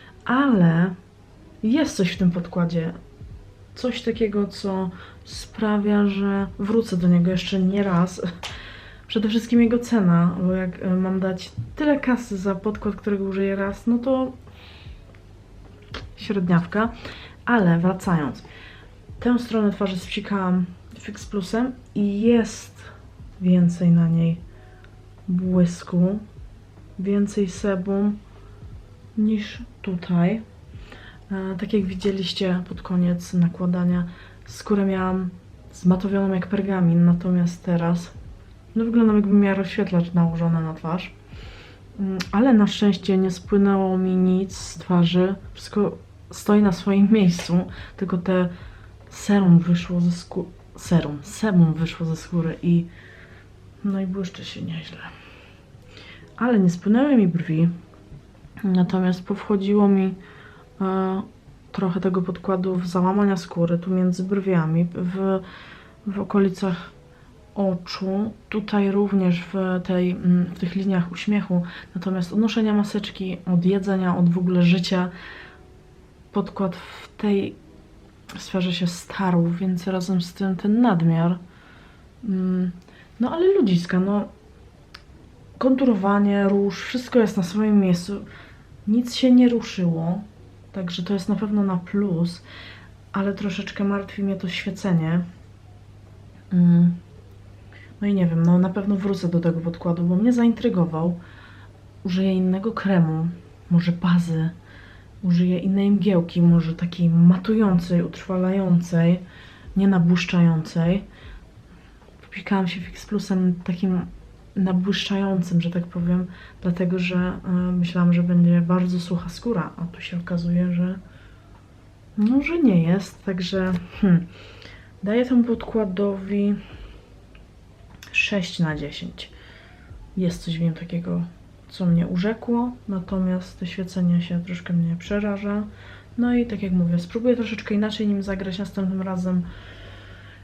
ale jest coś w tym podkładzie. Coś takiego, co sprawia, że wrócę do niego jeszcze nie raz. Przede wszystkim jego cena, bo jak e, mam dać tyle kasy za podkład, którego użyję raz, no to średniawka. Ale wracając, tę stronę twarzy spsikałam Fix Plusem i jest więcej na niej błysku, więcej sebum niż tutaj. E, Tak jak widzieliście pod koniec nakładania, skórę miałam zmatowioną jak pergamin, natomiast teraz no wyglądam jakbym miała rozświetlacz nałożony na twarz. Mm, Ale na szczęście nie spłynęło mi nic z twarzy. Wszystko stoi na swoim miejscu, tylko te serum wyszło ze skóry. Serum, sebum wyszło ze skóry i no i błyszczy się nieźle. Ale nie spłynęły mi brwi. Natomiast powchodziło mi e, trochę tego podkładu w załamania skóry, tu między brwiami, w, w okolicach oczu, tutaj również w, tej, mm, w tych liniach uśmiechu. Natomiast od noszenia maseczki, od jedzenia, od w ogóle życia, podkład w tej sferze się starł, więc razem z tym ten nadmiar. Mm, No ale ludziska, no konturowanie, róż, wszystko jest na swoim miejscu. Nic się nie ruszyło, także to jest na pewno na plus, ale troszeczkę martwi mnie to świecenie. Mm. No i nie wiem, no na pewno wrócę do tego podkładu, bo mnie zaintrygował. Użyję innego kremu, może bazy, użyję innej mgiełki, może takiej matującej, utrwalającej, nie nabłyszczającej. Popikałam się Fix Plusem takim nabłyszczającym, że tak powiem, dlatego że y, myślałam, że będzie bardzo sucha skóra, a tu się okazuje, że no, że nie jest, także hmm, daję temu podkładowi 6 na 10. Jest coś w nim takiego, co mnie urzekło, natomiast to świecenie się troszkę mnie przeraża. No i tak jak mówię, spróbuję troszeczkę inaczej nim zagrać następnym razem.